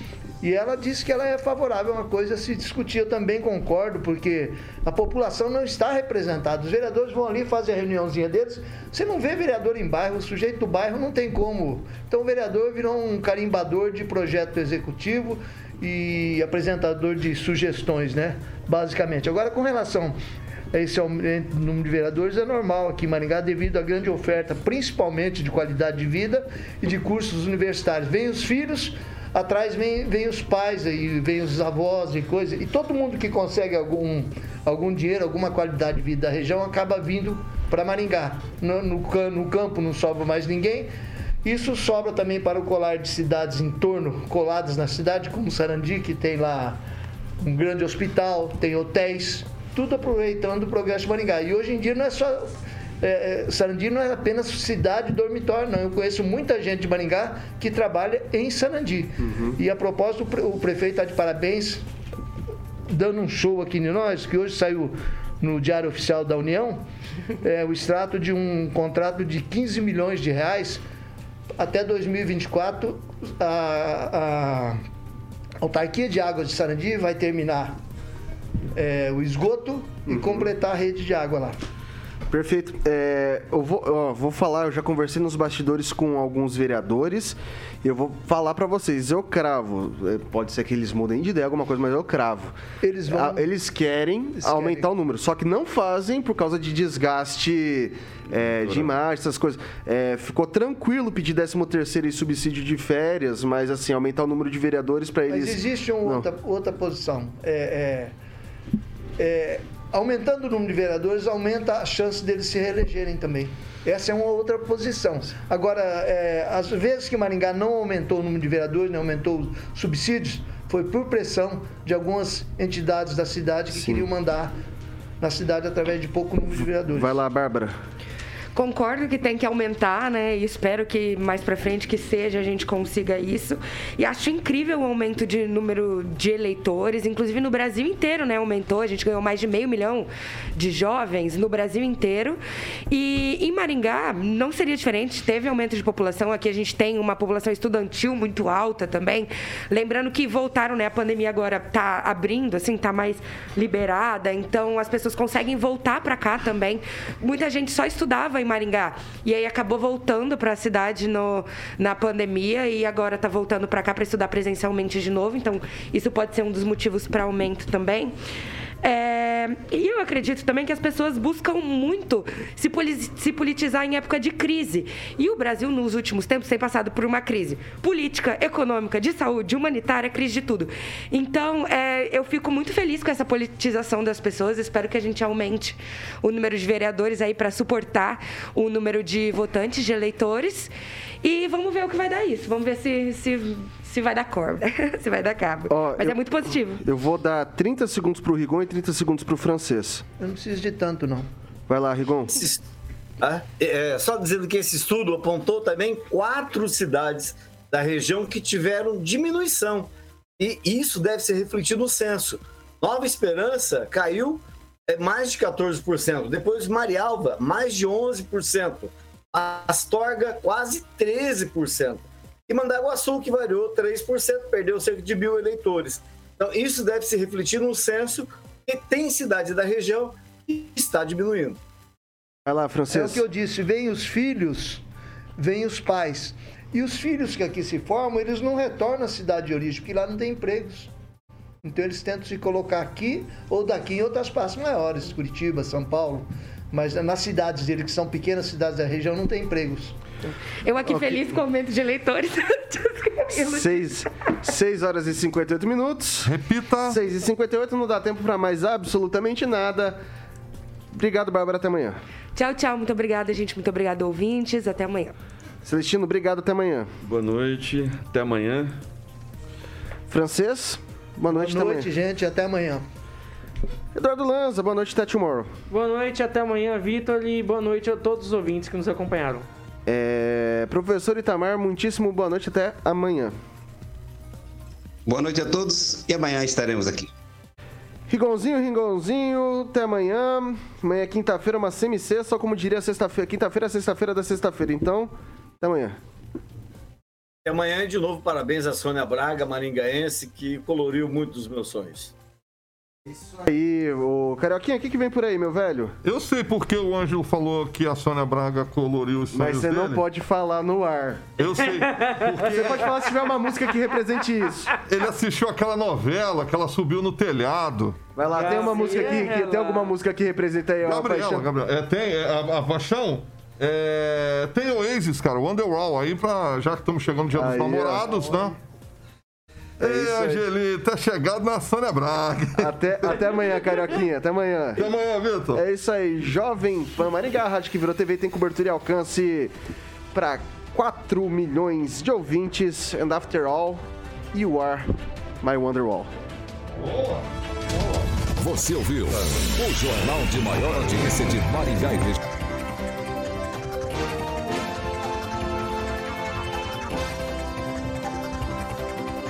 E ela disse que ela é favorável a uma coisa se discutir. Eu também concordo, porque a população não está representada. Os vereadores vão ali fazer a reuniãozinha deles. Você não vê vereador em bairro, o sujeito do bairro não tem como. Então o vereador virou um carimbador de projeto executivo e apresentador de sugestões, né? Basicamente. Agora, com relação a esse aumento do número de vereadores, é normal aqui em Maringá, devido à grande oferta, principalmente de qualidade de vida e de cursos universitários. Vêm os filhos atrás vem, vem os pais aí, vem os avós e coisa, e todo mundo que consegue algum, algum dinheiro, alguma qualidade de vida da região acaba vindo para Maringá. No, no, no campo não sobra mais ninguém. Isso sobra também para o colar de cidades em torno, coladas na cidade, como Sarandi, que tem lá um grande hospital, tem hotéis, tudo aproveitando o progresso de Maringá. E hoje em dia não é só é, é, Sarandi não é apenas cidade dormitório, não. Eu conheço muita gente de Maringá que trabalha em Sarandi. Uhum. E a propósito, o prefeito está de parabéns, dando um show aqui em nós, que hoje saiu no Diário Oficial da União, é, o extrato de um contrato de 15 milhões de reais. Até 2024, a, a autarquia de águas de Sarandi vai terminar é, o esgoto e uhum. completar a rede de água lá. Perfeito. É, eu vou, ó, vou falar, eu já conversei nos bastidores com alguns vereadores. Eu vou falar pra vocês, eu cravo. é, Pode ser que eles mudem de ideia, alguma coisa, mas eu cravo. Eles vão- eles querem aumentar o número, só que não fazem por causa de desgaste é, de imagem, essas coisas. É, ficou tranquilo pedir 13 terceiro e subsídio de férias, mas assim, aumentar o número de vereadores pra eles. Mas existe uma outra, outra posição. É, é, é, aumentando o número de vereadores, aumenta a chance deles se reelegerem também. Essa é uma outra posição. Agora, é, às vezes que Maringá não aumentou o número de vereadores, não aumentou os subsídios, foi por pressão de algumas entidades da cidade que queriam mandar na cidade através de pouco número de vereadores. Vai lá, Bárbara. Concordo que tem que aumentar, né? E espero que mais pra frente que seja a gente consiga isso. E acho incrível o aumento de número de eleitores, inclusive no Brasil inteiro, né? Aumentou, a gente ganhou mais de meio milhão de jovens no Brasil inteiro. E em Maringá não seria diferente, teve aumento de população. Aqui a gente tem uma população estudantil muito alta também. Lembrando que voltaram, né? A pandemia agora tá abrindo, assim, tá mais liberada, então as pessoas conseguem voltar pra cá também. Muita gente só estudava em Maringá e aí acabou voltando para a cidade no, na pandemia e agora está voltando para cá para estudar presencialmente de novo. Então isso pode ser um dos motivos para aumento também. É, e eu acredito também que as pessoas buscam muito se, se politizar em época de crise. E o Brasil, nos últimos tempos, tem passado por uma crise política, econômica, de saúde, humanitária, crise de tudo. Então, é, eu fico muito feliz com essa politização das pessoas. Espero que a gente aumente o número de vereadores aí para suportar o número de votantes, de eleitores. E vamos ver o que vai dar isso. Vamos ver se, se, se vai dar corda, se vai dar cabo. Mas é muito positivo. Eu vou dar 30 segundos pro Rigon e 30 segundos pro francês. Eu não preciso de tanto, não. Vai lá, Rigon. Ah, é, só dizendo que esse estudo apontou também quatro cidades da região que tiveram diminuição. E isso deve ser refletido no censo. Nova Esperança caiu é, mais de 14%. Depois Marialva, mais de 11%. Astorga, quase 13%. E Mandaguaçu, que variou 3%, perdeu cerca de mil eleitores. Então, isso deve se refletir no censo, que tem cidades da região que está diminuindo. Vai lá, É o que eu disse, vem os filhos, vem os pais. E os filhos que aqui se formam, eles não retornam à cidade de origem, porque lá não tem empregos. Então eles tentam se colocar aqui ou daqui em outras praças maiores, Curitiba, São Paulo. Mas nas cidades dele, que são pequenas cidades da região, não tem empregos. Eu aqui Ok. feliz com o aumento de eleitores. 6, 6 horas e 58 minutos. Repita. 6 e 58, não dá tempo pra mais absolutamente nada. Obrigado, Bárbara. Até amanhã. Tchau, tchau. Muito obrigada, gente. Muito obrigada, ouvintes. Até amanhã. Celestino, obrigado. Até amanhã. Boa noite, até amanhã. Francês, boa noite, Boa até noite, amanhã. gente. Até amanhã. Eduardo Lanza, boa noite, até tomorrow. Boa noite, até amanhã, Vitor, e boa noite a todos os ouvintes que nos acompanharam. É, professor Itamar, muitíssimo boa noite, até amanhã. Boa noite a todos e amanhã estaremos aqui. Rigonzinho, Rigonzinho, até amanhã. Amanhã é quinta-feira, uma semi-sexta, só como diria sexta-feira. Quinta-feira é sexta-feira da sexta-feira, então, até amanhã. E amanhã, de novo, parabéns a Sônia Braga, maringaense, que coloriu muito dos meus sonhos. Aí, o Carioquinha, o que, que vem por aí, meu velho? Eu sei porque o Ângelo falou que a Sônia Braga coloriu os sonhos Mas você dele. não pode falar no ar. Eu sei. Porque Você pode falar se tiver uma música que represente isso. ele assistiu aquela novela que ela subiu no telhado. Vai lá, tem uma música aqui, que, tem alguma música que representa aí ó, a Gabriela, paixão? Gabriela. É, tem é, a, a paixão. É, tem Oasis, cara, Wonderwall aí, pra, já que estamos chegando no dia Aí, dos ó. namorados, né? É Ei, isso aí. Angelita, tá chegado na Sônia Braga. Até, até amanhã, Carioquinha, até amanhã. Até amanhã, Vitor. É isso aí, Jovem Pan Maringá, a rádio que virou TV tem cobertura e alcance para 4 milhões de ouvintes. And after all, you are my Wonderwall. Você ouviu o jornal de maior audiência de Maringá e